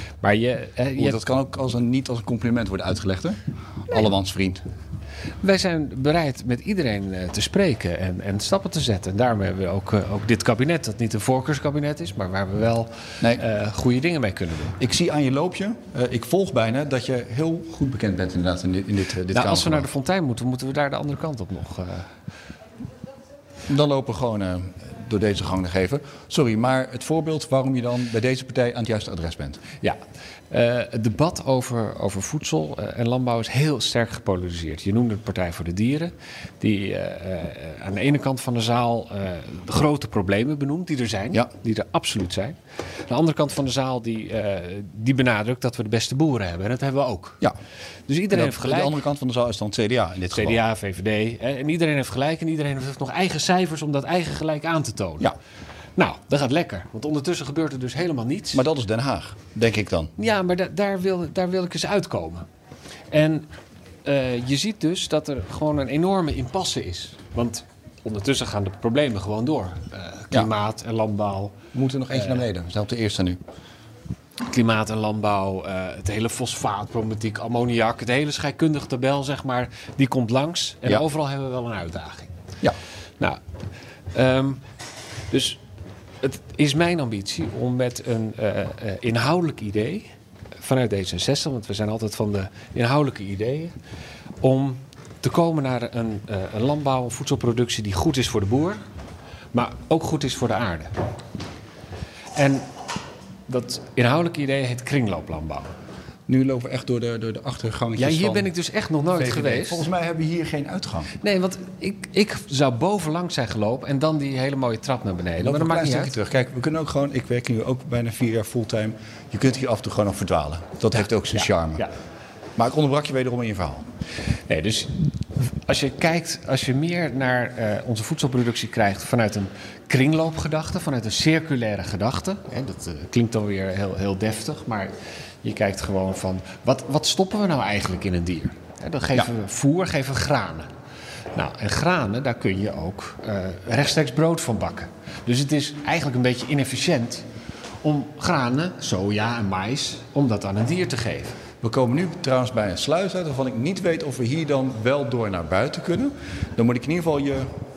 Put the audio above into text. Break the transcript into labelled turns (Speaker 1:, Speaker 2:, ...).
Speaker 1: Maar je,
Speaker 2: uh, je... dat kan ook als een, niet als een compliment worden uitgelegd, hè? Nee. Allemans vriend.
Speaker 1: Wij zijn bereid met iedereen uh, te spreken en, en stappen te zetten. En daarom hebben we ook, uh, ook dit kabinet, dat niet een voorkeurskabinet is, maar waar we wel nee. uh, goede dingen mee kunnen doen.
Speaker 2: Ik zie aan je loopje, ik volg bijna, dat je heel goed bekend bent inderdaad in dit, in dit, dit
Speaker 1: nou, Als we naar de fontein moeten, moeten we daar de andere kant op nog.
Speaker 2: Dan lopen we gewoon door deze gang nog even. Sorry, maar het voorbeeld waarom je dan bij deze partij aan het juiste adres bent.
Speaker 1: Ja, uh, het debat over, over voedsel uh, en landbouw is heel sterk gepolariseerd. Je noemde de Partij voor de Dieren, die uh, aan de ene kant van de zaal de grote problemen benoemt, die er zijn, ja. die er absoluut zijn. Aan de andere kant van de zaal die, die benadrukt dat we de beste boeren hebben. En dat hebben we ook.
Speaker 2: Ja. Dus iedereen heeft gelijk. De andere kant van de zaal is dan CDA in dit
Speaker 1: CDA,
Speaker 2: geval.
Speaker 1: CDA, VVD. En iedereen heeft gelijk en iedereen heeft nog eigen cijfers om dat eigen gelijk aan te tonen.
Speaker 2: Ja.
Speaker 1: Nou, dat gaat lekker. Want ondertussen gebeurt er dus helemaal niets.
Speaker 2: Maar dat is Den Haag, denk ik dan.
Speaker 1: Ja, maar da daar, wil, daar wil ik eens uitkomen. En uh, je ziet dus dat er gewoon een enorme impasse is. Want ondertussen gaan de problemen gewoon door. Uh, klimaat ja. en landbouw.
Speaker 2: We moeten nog eentje uh, naar beneden. We zijn op de eerste nu.
Speaker 1: Klimaat en landbouw, het hele fosfaatproblematiek, ammoniak, het hele scheikundige tabel, zeg maar, die komt langs. En ja. overal hebben we wel een uitdaging.
Speaker 2: Ja.
Speaker 1: Nou, um, dus het is mijn ambitie om met een uh, uh, inhoudelijk idee vanuit D66, want we zijn altijd van de inhoudelijke ideeën, om te komen naar een, uh, een landbouw, een voedselproductie die goed is voor de boer, maar ook goed is voor de aarde. En dat inhoudelijke idee heet kringlooplandbouw.
Speaker 2: Nu lopen we echt door de, door de achtergangetjes
Speaker 1: Ja, hier ben ik dus echt nog nooit
Speaker 2: VVD.
Speaker 1: geweest.
Speaker 2: Volgens mij hebben we hier geen uitgang.
Speaker 1: Nee, want ik, ik zou bovenlangs zijn gelopen en dan die hele mooie trap naar beneden.
Speaker 2: Loop
Speaker 1: maar dan maakt niet uit.
Speaker 2: terug. Kijk, we kunnen ook gewoon... Ik werk nu ook bijna vier jaar fulltime. Je kunt hier af en toe gewoon nog verdwalen. Dat heeft ook zijn
Speaker 1: Ja,
Speaker 2: charme.
Speaker 1: ja.
Speaker 2: Maar ik onderbrak je wederom in je verhaal.
Speaker 1: Nee, dus als je kijkt, als je meer naar eh, onze voedselproductie krijgt vanuit een kringloopgedachte, vanuit een circulaire gedachte. Hè, dat eh, klinkt dan weer heel, heel deftig, maar je kijkt gewoon van wat, wat stoppen we nou eigenlijk in een dier? Dan geven we voer, geven we granen. Nou, en granen, daar kun je ook eh, rechtstreeks brood van bakken. Dus het is eigenlijk een beetje inefficiënt om granen, soja en mais, om dat aan een dier te geven.
Speaker 2: We komen nu trouwens bij een sluis uit waarvan ik niet weet of we hier dan wel door naar buiten kunnen. Dan moet ik in ieder geval je,